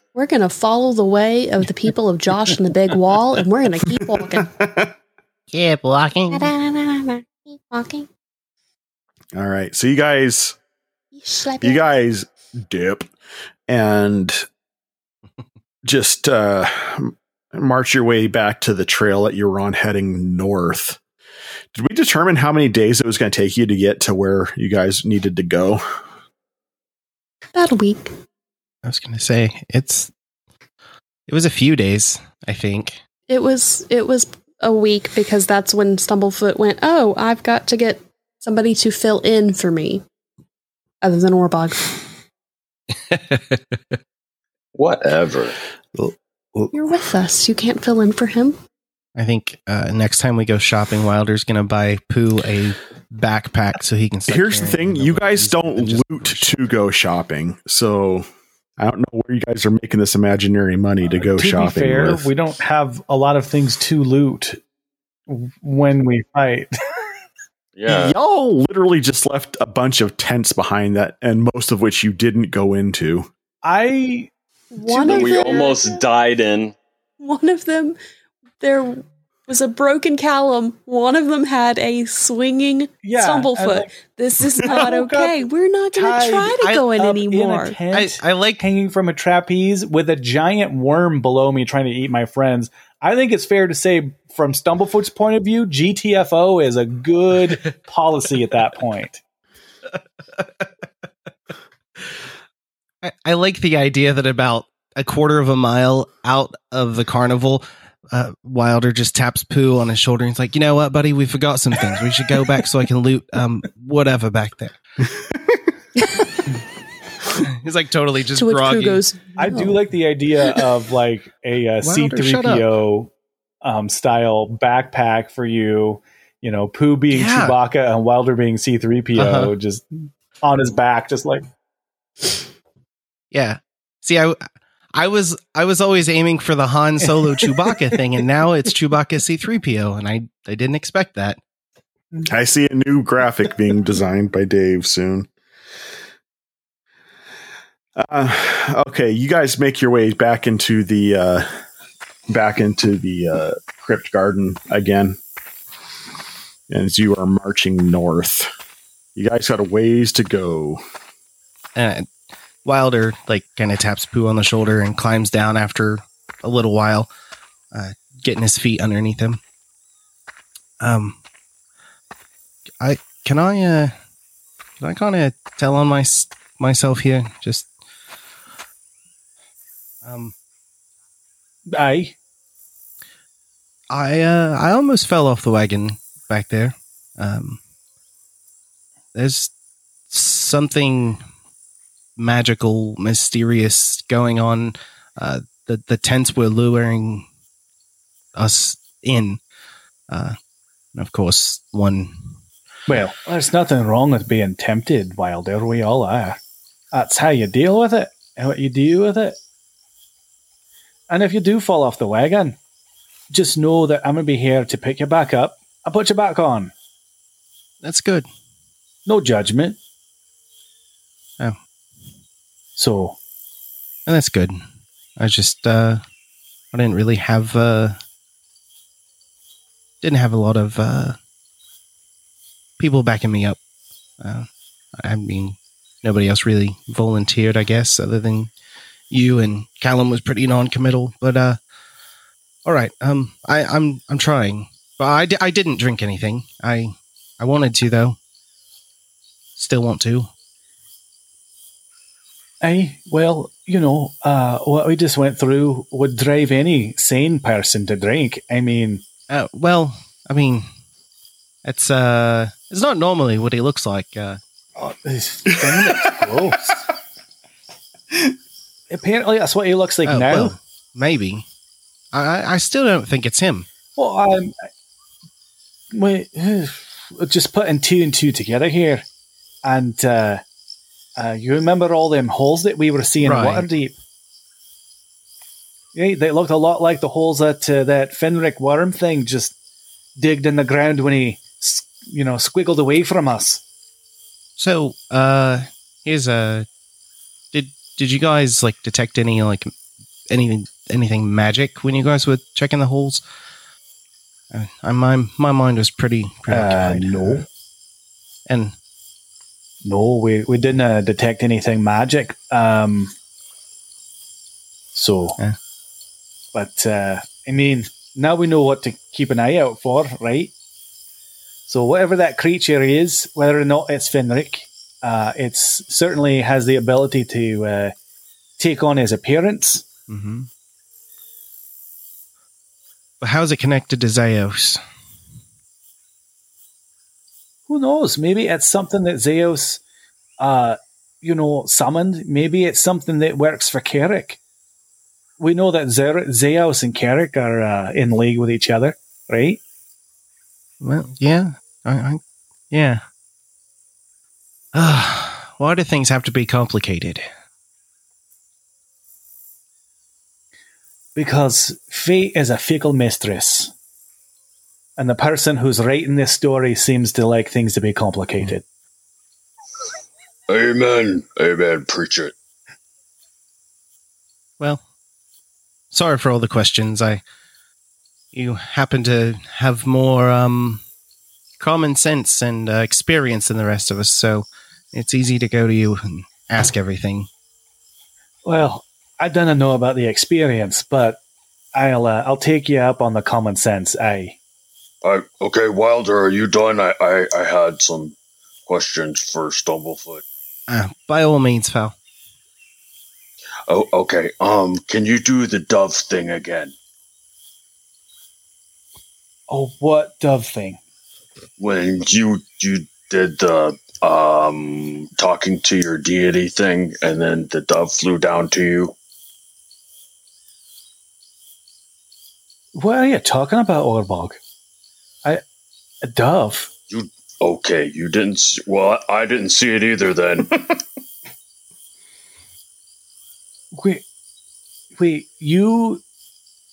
We're gonna follow the way of the people of Josh and the Big Wall, and we're gonna keep walking. Keep walking. keep walking. All right, so you guys, Slap you guys dip and just uh, march your way back to the trail that you were on, heading north. Did we determine how many days it was going to take you to get to where you guys needed to go? About a week. I was going to say it's. It was a few days, I think. It was it was a week because that's when Stumblefoot went. Oh, I've got to get somebody to fill in for me, other than Orbog. Whatever. You're with us. You can't fill in for him. I think uh, next time we go shopping, Wilder's going to buy Pooh a backpack so he can. Here's the thing: you guys don't loot to go shopping, so I don't know where you guys are making this imaginary money to go to shopping. be fair, with. we don't have a lot of things to loot when we fight. Yeah. Y'all literally just left a bunch of tents behind that, and most of which you didn't go into. I One of we them, almost died in. one of them, there was a broken Callum. One of them had a swinging Yeah, Stumblefoot. and, like, this is not okay. We're not going to try to I- go in anymore. a tent, I, I like hanging from a trapeze with a giant worm below me trying to eat my friends. I think it's fair to say, from Stumblefoot's point of view, GTFO is a good policy at that point. I, I like the idea that about a quarter of a mile out of the carnival, uh, Wilder just taps Pooh on his shoulder and he's like, "You know what, buddy? We forgot some things. We should go back so I can loot um whatever back there." he's like totally just to which groggy. Pooh goes, I do like the idea of like a uh, C three PO um, style backpack for you. You know, Pooh being Yeah. Chewbacca and Wilder being C3PO, Uh-huh. just on his back, just like Yeah. See, I I was I was always aiming for the Han Solo Chewbacca thing, and now it's Chewbacca C3PO, and I I didn't expect that. I see a new graphic being designed by Dave soon. Uh, okay, you guys make your way back into the uh, back into the uh, crypt garden again, as you are marching north. You guys got a ways to go. Uh, Wilder like kind of taps Pooh on the shoulder and climbs down after a little while, uh, getting his feet underneath him. Um, I can I uh can I kind of tell on my myself here? Just um, aye. I uh I almost fell off the wagon back there. Um, there's something magical, mysterious going on. Uh, the the tents were luring us in. Uh, and of course, one. Well, there's nothing wrong with being tempted, Wilder. We all are. That's how you deal with it, and what you do with it. And if you do fall off the wagon, just know that I'm going to be here to pick you back up and put you back on. That's good. No judgment. Oh. So, And that's good. I just uh I didn't really have uh didn't have a lot of uh people backing me up. Uh I mean nobody else really volunteered, I guess, other than you and Callum was pretty non-committal, but uh all right. Um I I'm I'm trying. But I I didn't drink anything. I I wanted to though. Still want to. Aye, well, you know, uh, what we just went through would drive any sane person to drink. I mean, Uh, well, I mean, it's uh, it's not normally what he looks like. Uh, Oh, looks gross. Apparently, that's what he looks like oh, now. well, maybe. I I- I still don't think it's him. Well, um, wait, just putting two and two together here, and uh, uh, you remember all them holes that we were seeing Right. in Waterdeep? Yeah, they looked a lot like the holes that uh, that Fenric worm thing just digged in the ground when he, you know, squiggled away from us. So, uh, here's a. Did did you guys like detect any like anything anything magic when you guys were checking the holes? Uh, I, my my mind was pretty Uh, preoccupied. no, and no, we we didn't uh, detect anything magic. Um, so, Yeah. but uh, I mean, now we know what to keep an eye out for, right? So, whatever that creature is, whether or not it's Fenric, uh, it's certainly has the ability to uh, take on his appearance. hmm But how's it connected to Zeos? Who knows? Maybe it's something that Zeus, uh, you know, summoned. Maybe it's something that works for Carrick. We know that Zer- Zeus and Carrick are uh, in league with each other, right? Well, yeah, I, I yeah. Ah, why do things have to be complicated? Because fate is a fickle mistress. And the person who's writing this story seems to like things to be complicated. Amen. Amen. Preach it. Well, sorry for all the questions. I you happen to have more um, common sense and uh, experience than the rest of us, so it's easy to go to you and ask everything. Well, I don't know about the experience, but I'll uh, I'll take you up on the common sense. Aye. I, okay, Wilder, are you done? I, I, I had some questions for Stumblefoot. Uh, by all means, Val. Oh, okay. Um, can you do the dove thing again? Oh, what dove thing? When you you did the um talking to your deity thing, and then the dove flew down to you. What are you talking about, Orbog? I a dove. You okay? You didn't. See, well, I didn't see it either. Then Wait, wait. You